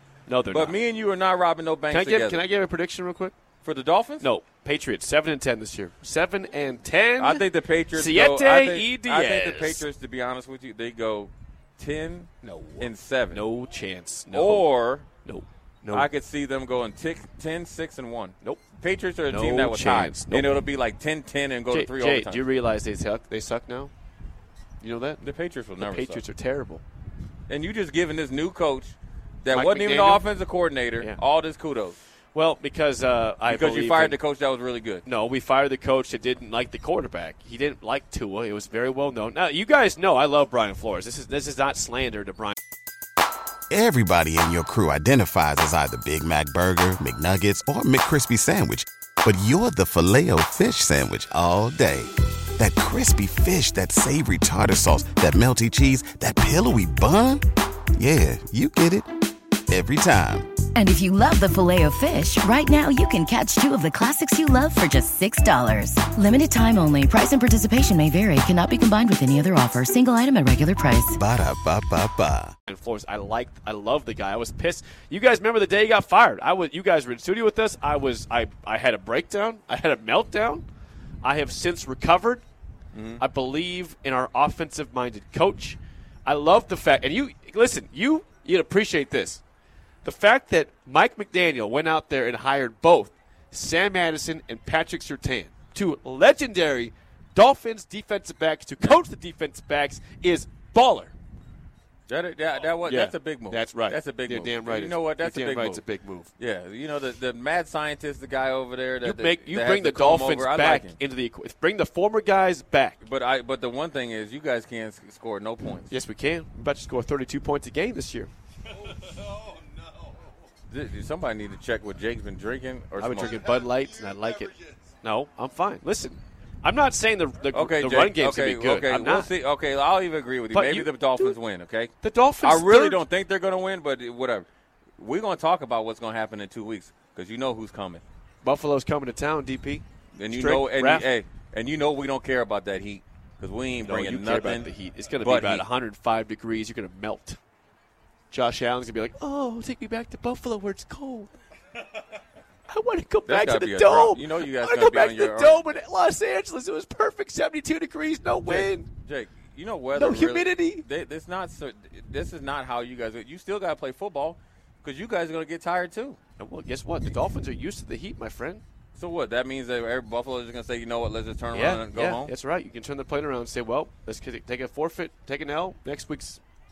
no, they're But not. me and you are not robbing no banks can I together. give Can I give a prediction real quick? for the Dolphins? No, Patriots seven and ten this year. Seven and ten. I think the Patriots. Siete go, I, think, y I think the diez. Patriots, to be honest with you, they go ten No. and seven. no chance. No. Or no. No. I could see them going tick, 10, 6, and one. Nope. Patriots are a No team that was chance. tied, Nope. and it'll be like 10-10 and go Jay, to three Jay, overtime. do you realize they suck? They suck now. You know that the Patriots will never. Patriots suck. are terrible. and you just giving this new coach that Mike wasn't even the McDaniel? offensive coordinator Yeah. all this kudos Well, because uh, I because believe you fired in- the coach that was really good. No, we fired the coach that didn't like the quarterback. He didn't like Tua. It was very well known. Now you guys know I love Brian Flores. This is this is not slander to Brian. Everybody in your crew identifies as either Big Mac Burger, McNuggets, or McCrispy Sandwich. But you're the filet fish Sandwich all day. That crispy fish, that savory tartar sauce, that melty cheese, that pillowy bun. Yeah, you get it. Every time. And if you love the filet of fish, right now you can catch two of the classics you love for just $6. Limited time only. Price and participation may vary. Cannot be combined with any other offer. Single item at regular price. Ba-da-ba-ba-ba. Flores. I liked. I love the guy. I was pissed. You guys remember the day he got fired? I was. You guys were in studio with us. I was. I. I had a breakdown. I had a meltdown. I have since recovered. I believe in our offensive-minded coach. I love the fact. And you listen. You you'd appreciate this. The fact that Mike McDaniel went out there and hired both Sam Madison and Patrick Sertan, two legendary Dolphins defensive backs to coach the defensive backs, is baller. That, that, that was, Yeah. that's a big move. That's right. That's a big You're move. damn right You it's- know what? you're That's a damn big right move. it's a big move. Yeah. You know the, the mad scientist, the guy over there. That You that- make you that has bring the, comb Dolphins over. I Like back him. into the equ- bring the former guys back. but I but the one thing is you guys can't s- score no points. Yes, we can. We're about to score 32 points a game this year. Th- Somebody need to check what Jake's been drinking or I've been smoking. drinking Bud Lights and I like it. No, I'm fine. Listen, I'm not saying the the, Okay, the Jake, run game's okay, gonna be good. Okay, I'm we'll not. see. Okay, I'll even agree with you. But Maybe you- the Dolphins dude, win. Okay, the Dolphins I really third- don't think they're going to win, but it- whatever. We're going to talk about what's going to happen in two weeks because you know who's coming, Buffalo's coming to town, DP. and you Straight know, and you, Raf- hey, and you know we don't care about that heat because we ain't No, bringing you care nothing. about the heat. It's going to be but about heat. 105 degrees. You're going to melt. Josh Allen's going to be like, "Oh, take me back to Buffalo where it's cold. I want to go That's back gotta to be the a drop. dome. You know you guys I want to gotta go be on back to the your- dome in Los Angeles. It was perfect, 72 degrees, no Jake, wind. Jake, you know weather. No really- humidity. they, this not. so- This is not how you guys. You still got to play football because you guys are going to get tired too. And well, guess what? The Dolphins are used to the heat, my friend. So what? That means that every Buffalo is going to say, you know what? Let's just turn around Yeah, and go yeah, home. that's right. You can turn the plane around and say, "Well, let's get- take a forfeit, take an L. Next week's